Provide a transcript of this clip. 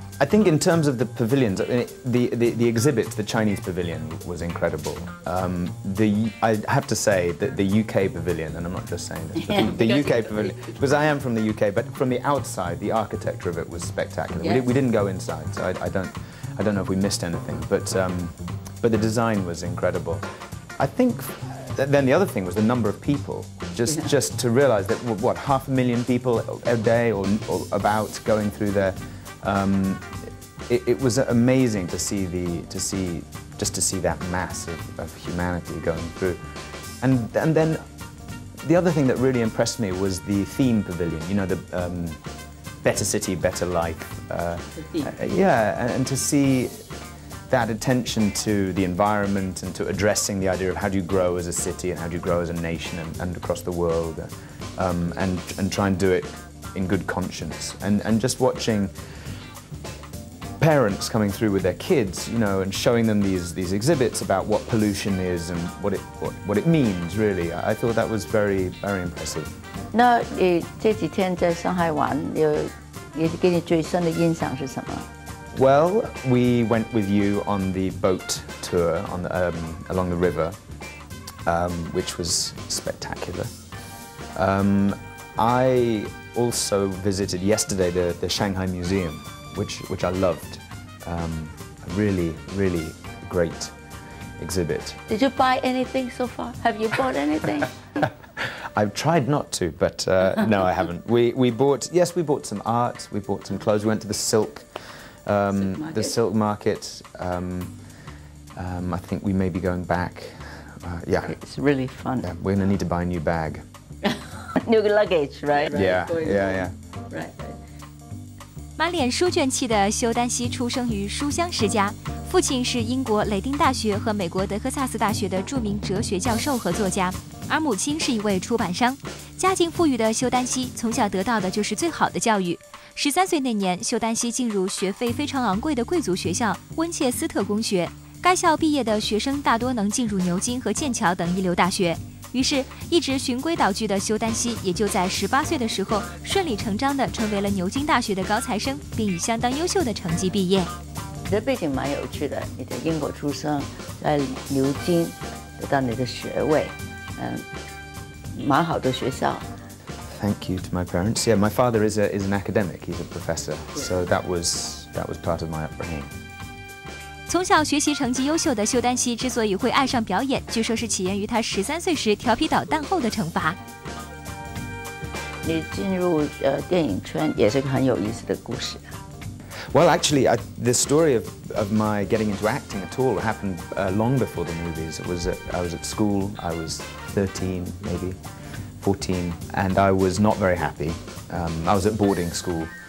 I think in terms of the pavilions, the, the, the exhibit, the Chinese pavilion was incredible. Um, the, I have to say that the UK pavilion, and I'm not just saying this, the, the UK pavilion, because I am from the UK, but from the outside, the architecture of it was spectacular. Yes. We, we, didn't go inside, so I, I, don't, I don't know if we missed anything, but, um, but the design was incredible. I think then the other thing was the number of people. Just, yeah. just to realise that what half a million people a day or, or about going through there. Um, it, it, was amazing to see the to see just to see that mass of, of humanity going through, and and then the other thing that really impressed me was the theme pavilion. You know the um, better city, better life. Uh, uh, yeah, and, and to see that attention to the environment and to addressing the idea of how do you grow as a city and how do you grow as a nation and, and across the world um, and, and try and do it in good conscience. And, and just watching parents coming through with their kids, you know, and showing them these, these exhibits about what pollution is and what it, what, what it means, really. I thought that was very, very impressive. 那你这几天在上海玩，有也给你最深的印象是什么？well, we went with you on the boat tour on um, along the river, um, which was spectacular. Um, I also visited yesterday the, the Shanghai Museum, which, which I loved. Um, a really, really great exhibit. Did you buy anything so far? Have you bought anything? I've tried not to, but uh, no, I haven't. We, we bought, yes, we bought some art, we bought some clothes, we went to the Silk um, silk the silk market. Um, um, I think we may be going back. Uh, yeah. It's really fun. Yeah, we're going to need to buy a new bag. new luggage, right? Yeah, yeah, yeah. Right, right. 满脸书卷气的休丹西出生于书香世家，父亲是英国雷丁大学和美国德克萨斯大学的著名哲学教授和作家，而母亲是一位出版商。家境富裕的休丹西从小得到的就是最好的教育。十三岁那年，休丹西进入学费非常昂贵的贵族学校温切斯特公学。该校毕业的学生大多能进入牛津和剑桥等一流大学。于是，一直循规蹈矩的修丹西也就在十八岁的时候顺理成章地成为了牛津大学的高材生，并以相当优秀的成绩毕业。你的背景蛮有趣的，你的英国出生，在牛津得到你的学位，嗯，蛮好的学校。Thank you to my parents. Yeah, my father is a is an academic. He's a professor, so that was that was part of my upbringing. 从小学习成绩优秀的休丹西之所以会爱上表演，据说是起源于她十三岁时调皮捣蛋后的惩罚。你进入呃电影圈也是个很有意思的故事。Well, actually, I, the story of, of my getting into acting at all happened uh, long before the movies. It was at, I was at school, I was 13, maybe 14, and I was not very happy. Um, I was at boarding school,